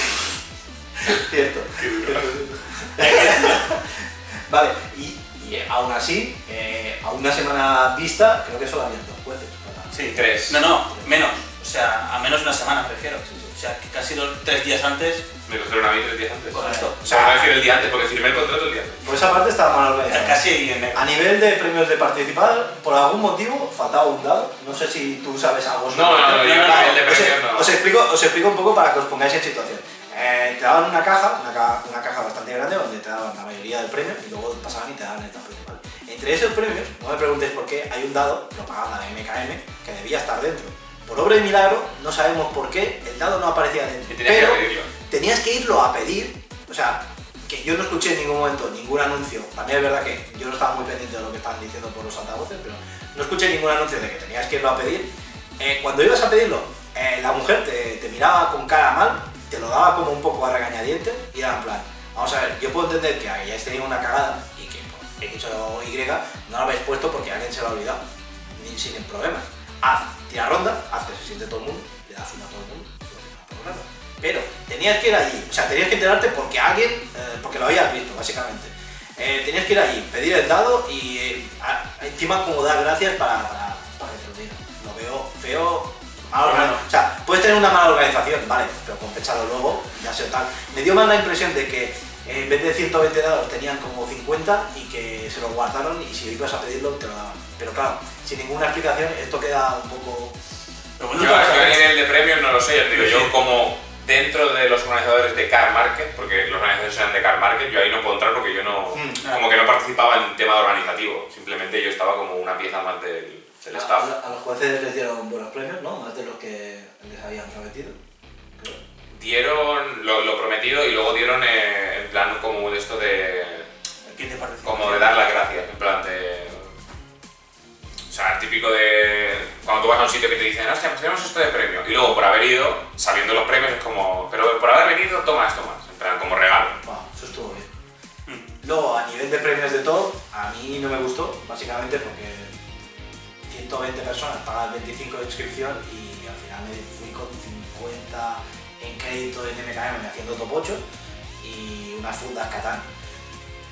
Cierto. vale, y, y aún así, eh, a una semana vista, creo que solo habían dos jueces. para- Sí. Tres. No, no, menos. O sea, a menos de una semana, prefiero. O sea, que casi dos, tres días antes. me cogieron a mí tres días antes. Correcto. O sea, no decir el día antes, porque firmé el contrato el día antes. Por esa parte estaba mal organizado. Casi en A nivel de premios de participar, por algún motivo faltaba un dado. No sé si tú sabes algo sobre No, no, no, yo no, de os, premios no. os explico, os explico un poco para que os pongáis en situación. Eh, te daban una caja, una, ca- una caja bastante grande donde te daban la mayoría del premio y luego pasaban y te daban el principal. Entre esos premios, no me preguntéis por qué, hay un dado, propaganda de MKM, que debía estar dentro. Por obra y milagro, no sabemos por qué, el dado no aparecía dentro. Tenías que pero pedirlo. tenías que irlo a pedir, o sea, que yo no escuché en ningún momento ningún anuncio, también es verdad que yo no estaba muy pendiente de lo que estaban diciendo por los altavoces, pero no escuché ningún anuncio de que tenías que irlo a pedir. Eh, cuando ibas a pedirlo, eh, la mujer te, te miraba con cara mal, lo daba como un poco a regañadientes y era en plan, vamos a ver, yo puedo entender que hayáis tenido una cagada y que por X o Y no lo habéis puesto porque alguien se lo ha olvidado. ni sin problemas. Haz, tira ronda, haz que se siente todo el mundo, le das una a todo el mundo, no problema. Pero tenías que ir allí, o sea, tenías que enterarte porque alguien, eh, porque lo habías visto, básicamente. Eh, tenías que ir allí, pedir el dado y eh, a- encima como dar gracias para, para, para. Lo veo feo, mal organizado. O sea, puedes tener una mala organización, vale, pero compensado luego, ya sé tal. Me dio más la impresión de que en vez de 120 dados tenían como 50 y que se los guardaron y si ibas a pedirlo te lo daban. Pero claro, sin ninguna explicación, esto queda un poco... Pero bueno, Yo, yo a nivel de premios no lo sé, te digo, Sí. yo como dentro de los organizadores de Car Market, porque los organizadores eran de Car Market, yo ahí no puedo entrar porque yo no, Mm, como que no participaba en el tema organizativo, simplemente yo estaba como una pieza más del, del A, staff. a- a los jueces les dieron buenos premios, ¿no? Más de los que les habían prometido. creo. Dieron lo, lo prometido y luego dieron eh, en plan como de esto de... ¿Quién te participa? como de dar las gracias, en plan de... O sea, el típico de... Cuando tú vas a un sitio que te dicen, hostia, pues tenemos esto de premio. Y luego por haber ido, sabiendo los premios, es como... Pero por haber venido, toma esto más. En plan, como regalo. Wow, eso estuvo bien. Mm. Luego, a nivel de premios de todo, a mí no me gustó, básicamente porque 120 personas pagan 25 de inscripción y al final me fui con 50 en crédito en MKM haciendo top 8 y unas fundas Catán.